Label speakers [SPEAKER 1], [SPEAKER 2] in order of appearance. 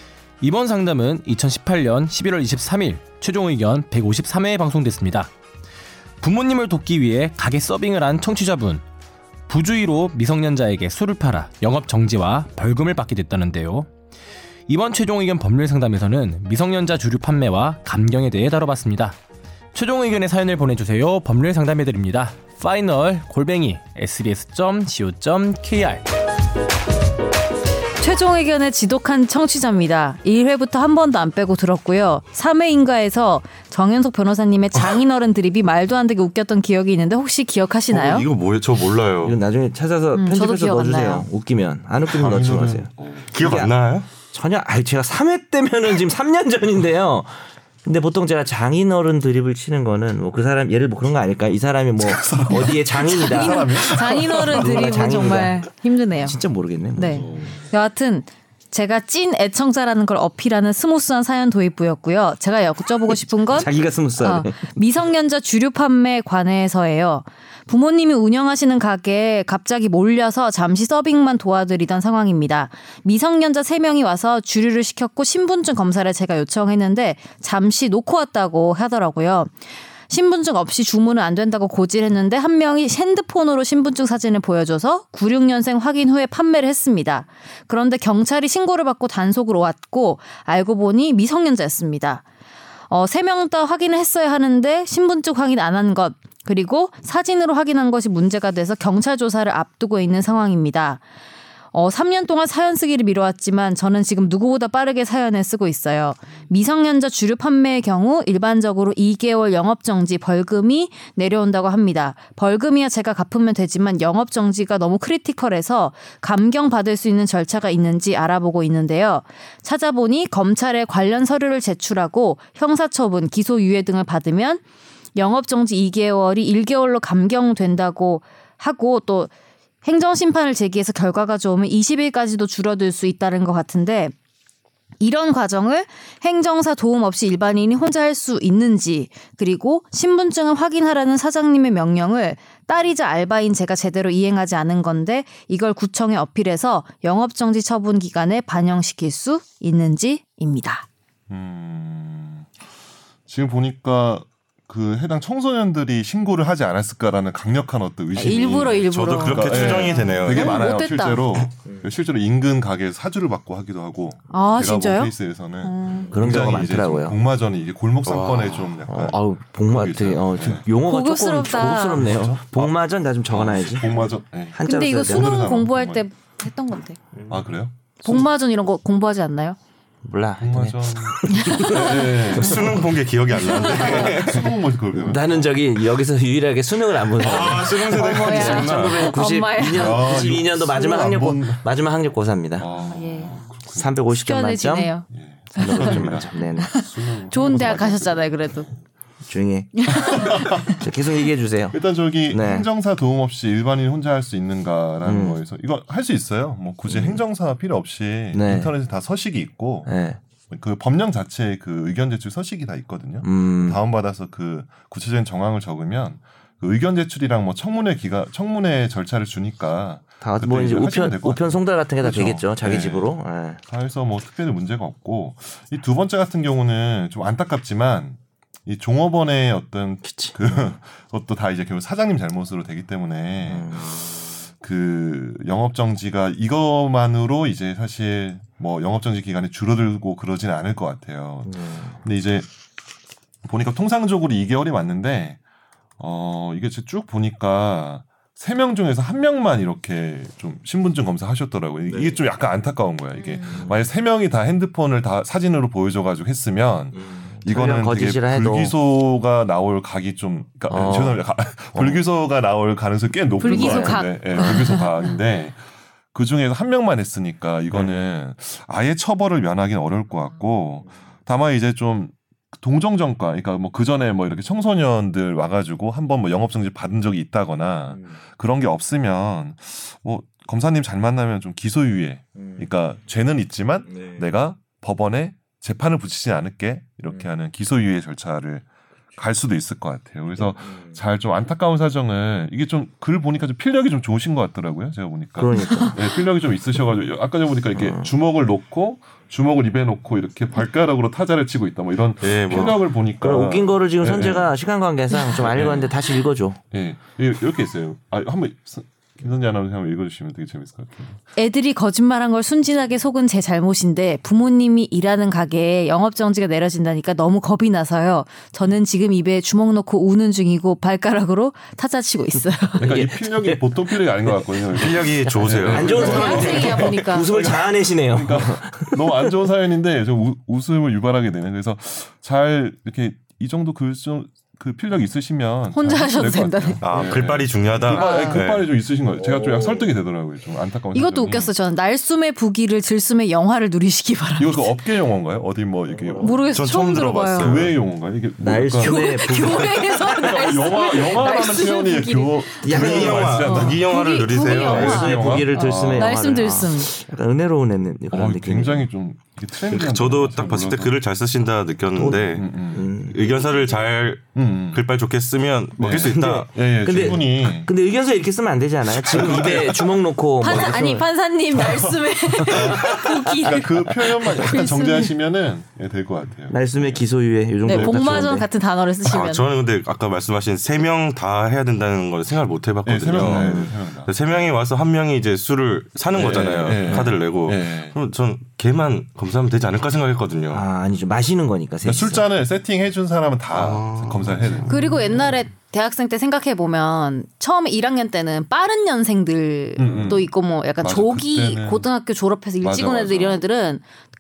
[SPEAKER 1] 이번 상담은 2018년 11월 23일 최종 의견 153회에 방송됐습니다. 부모님을 돕기 위해 가게 서빙을 한 청취자분 부주의로 미성년자에게 술을 팔아 영업 정지와 벌금을 받게 됐다는데요. 이번 최종 의견 법률 상담에서는 미성년자 주류 판매와 감경에 대해 다뤄봤습니다. 최종 의견의 사연을 보내주세요. 법률 상담해드립니다. 파이널 골뱅이 sbs.co.kr
[SPEAKER 2] 최종 의견의 지독한 청취자입니다. 1회부터 한 번도 안 빼고 들었고요. 3회인가에서 정현석 변호사님의 장인어른 드립이 말도 안 되게 웃겼던 기억이 있는데 혹시 기억하시나요?
[SPEAKER 3] 어, 이거 뭐예요? 저 몰라요.
[SPEAKER 4] 이건 나중에 찾아서
[SPEAKER 2] 음, 저도
[SPEAKER 4] 편집해서
[SPEAKER 2] 기억 안
[SPEAKER 4] 넣어주세요.
[SPEAKER 2] 나요.
[SPEAKER 4] 웃기면 안 웃기면 넣지 마세요.
[SPEAKER 3] 기억
[SPEAKER 4] 이게-
[SPEAKER 3] 안 나요?
[SPEAKER 4] 전혀 아니 제가 3회 때면은 지금 3년 전인데요. 근데 보통 제가 장인어른 드립을 치는 거는 뭐 그 사람 얘를 뭐 그런 거 아닐까? 이 사람이 뭐
[SPEAKER 3] 그
[SPEAKER 4] 어디에
[SPEAKER 2] 그
[SPEAKER 4] 장인이다.
[SPEAKER 2] 장인어른 드립은
[SPEAKER 4] 장인이다.
[SPEAKER 2] 정말 힘드네요.
[SPEAKER 4] 진짜 모르겠네. 뭐.
[SPEAKER 2] 네. 여하튼 제가 찐 애청자라는 걸 어필하는 스무스한 사연 도입부였고요. 제가 여쭤보고 싶은 건
[SPEAKER 4] 자기가
[SPEAKER 2] 어,
[SPEAKER 4] 스무스하네.
[SPEAKER 2] 미성년자 주류 판매 관해서예요. 부모님이 운영하시는 가게에 갑자기 몰려서 잠시 서빙만 도와드리던 상황입니다. 미성년자 3명이 와서 주류를 시켰고 신분증 검사를 제가 요청했는데 잠시 놓고 왔다고 하더라고요. 신분증 없이 주문은 안 된다고 고질했는데 한 명이 핸드폰으로 신분증 사진을 보여줘서 96년생 확인 후에 판매를 했습니다. 그런데 경찰이 신고를 받고 단속으로 왔고 알고 보니 미성년자였습니다. 어, 세 명 다 확인을 했어야 하는데 신분증 확인 안 한 것, 그리고 사진으로 확인한 것이 문제가 돼서 경찰 조사를 앞두고 있는 상황입니다. 어, 3년 동안 사연 쓰기를 미뤄왔지만 저는 지금 누구보다 빠르게 사연을 쓰고 있어요. 미성년자 주류 판매의 경우 일반적으로 2개월 영업정지 벌금이 내려온다고 합니다. 벌금이야 제가 갚으면 되지만 영업정지가 너무 크리티컬해서 감경받을 수 있는 절차가 있는지 알아보고 있는데요. 찾아보니 검찰에 관련 서류를 제출하고 형사처분, 기소유예 등을 받으면 영업정지 2개월이 1개월로 감경된다고 하고 또 행정심판을 제기해서 결과가 좋으면 20일까지도 줄어들 수 있다는 것 같은데 이런 과정을 행정사 도움 없이 일반인이 혼자 할 수 있는지 그리고 신분증을 확인하라는 사장님의 명령을 딸이자 알바인 제가 제대로 이행하지 않은 건데 이걸 구청에 어필해서 영업정지 처분 기간에 반영시킬 수 있는지입니다.
[SPEAKER 3] 음, 지금 보니까 그 해당 청소년들이 신고를 하지 않았을까라는 강력한 어떤 의심이
[SPEAKER 2] 일부러 일부러
[SPEAKER 5] 저도 그렇게
[SPEAKER 3] 예.
[SPEAKER 5] 추정이 되네요.
[SPEAKER 3] 되게
[SPEAKER 2] 너무
[SPEAKER 3] 많아요.
[SPEAKER 2] 못됐다. 어.
[SPEAKER 3] 실제로 그러니까 실제로 인근 가게에서 사주를 받고 하기도 하고
[SPEAKER 2] 아
[SPEAKER 3] 제가
[SPEAKER 2] 진짜요?
[SPEAKER 3] 본 케이스에서는
[SPEAKER 2] 음.
[SPEAKER 4] 그런 경우가
[SPEAKER 3] 굉장히 이제 좀
[SPEAKER 4] 많더라고요.
[SPEAKER 3] 복마전이 이게 골목 상권에
[SPEAKER 5] 와.
[SPEAKER 3] 좀 약간
[SPEAKER 4] 어, 아우 복마트 어, 좀 용어가 조금
[SPEAKER 2] 고급스럽다.
[SPEAKER 4] 고급스럽네요.
[SPEAKER 3] 그렇죠?
[SPEAKER 4] 복마전 나 좀 적어놔야지.
[SPEAKER 3] 복마전. 예.
[SPEAKER 4] 한자로
[SPEAKER 2] 근데 이거
[SPEAKER 4] 써야 돼요.
[SPEAKER 3] 오늘은
[SPEAKER 2] 수능
[SPEAKER 3] 안
[SPEAKER 2] 공부할
[SPEAKER 3] 공부해.
[SPEAKER 2] 때 했던 건데
[SPEAKER 4] 음.
[SPEAKER 3] 아 그래요?
[SPEAKER 2] 복마전 이런 거 공부하지 않나요?
[SPEAKER 4] 몰라.
[SPEAKER 3] 복마전. 예, 예.
[SPEAKER 5] 수능 본 게 기억이 안 나는데.
[SPEAKER 3] 수능 뭐 그걸 배워요.
[SPEAKER 4] 나는 저기 여기서 유일하게 수능을 안 보는 사람.
[SPEAKER 5] 아, 수능 세대가
[SPEAKER 2] 어머야.
[SPEAKER 5] 있었나.
[SPEAKER 4] 네, 92년,
[SPEAKER 3] 예. 아,
[SPEAKER 4] 92년도 마지막
[SPEAKER 3] 수능 안
[SPEAKER 4] 학력 고,
[SPEAKER 3] 본-
[SPEAKER 4] 마지막 학력 고사입니다.
[SPEAKER 3] 아,
[SPEAKER 2] 예.
[SPEAKER 4] 350점 만점.
[SPEAKER 2] 시원해지네요.
[SPEAKER 4] 350점 만점. 네네.
[SPEAKER 3] 수능
[SPEAKER 2] 좋은
[SPEAKER 3] 한국에서
[SPEAKER 2] 대학
[SPEAKER 3] 많이
[SPEAKER 2] 가셨잖아요, 그래도.
[SPEAKER 4] 조용히. 해. 자, 계속 얘기해 주세요.
[SPEAKER 3] 일단 저기
[SPEAKER 4] 네. 음.
[SPEAKER 3] 행정사 도움 없이 일반인 혼자 할 수 있는가라는 거에서 이거 할 수 있어요. 뭐 굳이 행정사 필요 없이
[SPEAKER 4] 네.
[SPEAKER 3] 인터넷에 다 서식이 있고
[SPEAKER 4] 네.
[SPEAKER 3] 그 법령 자체에 그 의견 제출 서식이 다 있거든요.
[SPEAKER 4] 음.
[SPEAKER 3] 다운받아서 그 구체적인 정황을 적으면 그 의견 제출이랑 뭐 청문회 기가 청문회 절차를 주니까
[SPEAKER 4] 다,
[SPEAKER 3] 그때
[SPEAKER 4] 뭐, 이제
[SPEAKER 3] 이제 하시면
[SPEAKER 4] 우편,
[SPEAKER 3] 될것
[SPEAKER 4] 우편 송달 같은 게 다
[SPEAKER 3] 그렇죠.
[SPEAKER 4] 되겠죠. 자기
[SPEAKER 3] 네.
[SPEAKER 4] 집으로. 예.
[SPEAKER 3] 그래서 뭐 특별히 문제가 없고 이 두 번째 같은 경우는 좀 안타깝지만 이 종업원의 어떤 그 그것도 다 이제 결국 사장님 잘못으로 되기 때문에 그 영업 정지가 이것만으로 이제 사실 뭐 영업 정지 기간이 줄어들고 그러진 않을 것 같아요. 근데 이제 보니까 통상적으로 2개월이 맞는데 어 이게 제가 쭉 보니까 세 명 중에서 한 명만 이렇게 좀 신분증 검사 하셨더라고요. 이게 좀 약간 안타까운 거야. 이게 만약 세 명이 다 핸드폰을 다 사진으로 보여줘가지고 했으면 이거는
[SPEAKER 4] 음. 설령 거짓이라
[SPEAKER 3] 되게
[SPEAKER 4] 해도.
[SPEAKER 3] 불기소가 나올 각이 좀 그러니까
[SPEAKER 4] 어.
[SPEAKER 3] 죄송합니다. 가- 불기소가 나올 가능성이 꽤 높은
[SPEAKER 2] 불기소
[SPEAKER 3] 것 같은데 예, 불기소 각인데 그 중에서 한 명만 했으니까 이거는 아예 처벌을 면하기는 어려울 것 같고 다만 이제 좀 동정정과 그러니까 뭐 그전에 뭐 이렇게 청소년들 와가지고 한번 뭐 영업정지 받은 적이 있다거나
[SPEAKER 4] 음.
[SPEAKER 3] 그런 게 없으면 뭐 검사님 잘 만나면 좀 기소유예
[SPEAKER 4] 음.
[SPEAKER 3] 그러니까 죄는 있지만
[SPEAKER 4] 네.
[SPEAKER 3] 내가 법원에 재판을 붙이지 않을게 이렇게 하는 기소유예 절차를 갈 수도 있을 것 같아요. 그래서 잘 좀 안타까운 사정을 이게 좀 글 보니까 좀 필력이 좀 좋으신 것 같더라고요. 제가 보니까
[SPEAKER 4] 그러니까. 어.
[SPEAKER 3] 네, 필력이 좀 있으셔가지고 아까 전에 보니까 이렇게 주먹을 놓고 주먹을 입에 놓고 이렇게 발가락으로 타자를 치고 있다 뭐 이런
[SPEAKER 5] 예, 뭐.
[SPEAKER 3] 필력을 보니까 네.
[SPEAKER 4] 그럼 웃긴 거를 지금
[SPEAKER 3] 예,
[SPEAKER 4] 선재가 시간 관계상 좀 안 읽었는데 다시 읽어줘.
[SPEAKER 3] 예, 예, 이렇게 있어요. 아 한번 스- 김선재 아나운서 한번 읽어주시면 되게 재밌을 것 같아요.
[SPEAKER 2] 애들이 거짓말한 걸 순진하게 속은 제 잘못인데 부모님이 일하는 가게에 영업정지가 내려진다니까 너무 겁이 나서요. 저는 지금 입에 주먹 넣고 우는 중이고 발가락으로 타자치고 있어요.
[SPEAKER 3] 그러니까 이 필력이 보통 필력이 아닌 것 같거든요.
[SPEAKER 5] 실력이 좋으세요.
[SPEAKER 4] 안 좋은
[SPEAKER 2] 대학생이야 보니까.
[SPEAKER 4] 웃음을 자아내시네요.
[SPEAKER 3] 그러니까. 너무 안 좋은 사연인데 좀 우- 웃음을 유발하게 되는 그래서 잘 이렇게 이 정도 글좀그 필력 있으시면
[SPEAKER 2] 혼자
[SPEAKER 3] 잘
[SPEAKER 2] 하셔도
[SPEAKER 3] 될것 같아요.
[SPEAKER 2] 된다네.
[SPEAKER 5] 아,
[SPEAKER 3] 네,
[SPEAKER 5] 글발이 중요하다.
[SPEAKER 3] 글발, 네, 글발이
[SPEAKER 5] 네.
[SPEAKER 3] 좀 있으신 거예요. 제가 좀 약간 설득이 되더라고요. 좀 안타까운.
[SPEAKER 2] 이것도
[SPEAKER 3] 사정이.
[SPEAKER 2] 웃겼어. 저는 날숨의 부기를 들숨의 영화를 누리시기 바랍니다.
[SPEAKER 3] 이거 그 업계 용어인가요? 어디 뭐 이렇게
[SPEAKER 2] 모르겠어.
[SPEAKER 5] 전
[SPEAKER 2] 처음
[SPEAKER 5] 처음
[SPEAKER 2] 들어봐요.
[SPEAKER 5] 들어봤어요.
[SPEAKER 3] 교회 용어인가요? 이게 뭐 약간
[SPEAKER 4] 날숨의 부기.
[SPEAKER 2] 교회에서
[SPEAKER 3] 영화
[SPEAKER 2] 날숨의
[SPEAKER 3] 영화라는 표현이
[SPEAKER 2] 부기를.
[SPEAKER 3] 교회
[SPEAKER 4] 야,
[SPEAKER 5] 무기
[SPEAKER 4] 야,
[SPEAKER 5] 영화,
[SPEAKER 3] 야,
[SPEAKER 5] 무기 영화를
[SPEAKER 2] 무기, 무기
[SPEAKER 5] 누리세요.
[SPEAKER 2] 영화.
[SPEAKER 5] 네.
[SPEAKER 4] 날숨의
[SPEAKER 3] 영화?
[SPEAKER 4] 부기를 들숨의 영화.
[SPEAKER 2] 날숨 들숨.
[SPEAKER 4] 약간 은혜로운 애는 그런
[SPEAKER 3] 어,
[SPEAKER 4] 느낌.
[SPEAKER 3] 굉장히 좀 이게 트렌디한.
[SPEAKER 5] 그러니까 저도
[SPEAKER 3] 용어가
[SPEAKER 5] 딱 봤을 때
[SPEAKER 3] 몰라서.
[SPEAKER 5] 글을 잘 쓰신다 느꼈는데
[SPEAKER 3] 음, 음.
[SPEAKER 4] 음.
[SPEAKER 5] 의견서를 잘
[SPEAKER 3] 음, 음.
[SPEAKER 5] 글발 좋게 쓰면 먹힐 수 있다.
[SPEAKER 3] 예, 예,
[SPEAKER 4] 근데-
[SPEAKER 3] 충분히.
[SPEAKER 4] 근데 의견서 이렇게 쓰면 안 되지 않아요? 지금 입에 주먹 놓고 뭐
[SPEAKER 2] 판사 아니
[SPEAKER 4] 이렇게
[SPEAKER 2] 판사님 말씀에
[SPEAKER 3] 그러니까
[SPEAKER 2] 부기를.
[SPEAKER 3] 그 표현만 약간
[SPEAKER 2] 글쓰는-
[SPEAKER 3] 정제하시면은 예, 될것 같아요.
[SPEAKER 4] 날숨의 기소유예 요 정도.
[SPEAKER 2] 네, 복마전 같은 단어를 쓰시면
[SPEAKER 5] 아, 저는 근데 아까 말씀하신 세 명 다 해야 된다는 걸 생각을 못
[SPEAKER 3] 예,
[SPEAKER 5] 해봤거든요.
[SPEAKER 3] 세명 나요, 세명 다.
[SPEAKER 5] 세 명이 와서 한 명이 이제 술을 사는
[SPEAKER 3] 예,
[SPEAKER 5] 거잖아요.
[SPEAKER 3] 예, 예.
[SPEAKER 5] 카드를 내고.
[SPEAKER 3] 예.
[SPEAKER 5] 그럼 전 걔만 검사하면 되지 않을까 생각했거든요.
[SPEAKER 4] 아 아니죠 마시는 거니까
[SPEAKER 3] 그러니까
[SPEAKER 4] 셋이서.
[SPEAKER 3] 술잔을 세팅해 준 사람은 다
[SPEAKER 5] 아.
[SPEAKER 3] 검사를 해야 돼요.
[SPEAKER 2] 그리고 옛날에 대학생 때 생각해 보면 처음에 1학년 때는 빠른 년생들도
[SPEAKER 3] 음, 음.
[SPEAKER 2] 있고 뭐 약간
[SPEAKER 3] 맞아,
[SPEAKER 2] 조기
[SPEAKER 3] 그때는.
[SPEAKER 2] 고등학교 졸업해서 일찍
[SPEAKER 3] 맞아,
[SPEAKER 2] 온 애들
[SPEAKER 3] 맞아.
[SPEAKER 2] 이런 애들은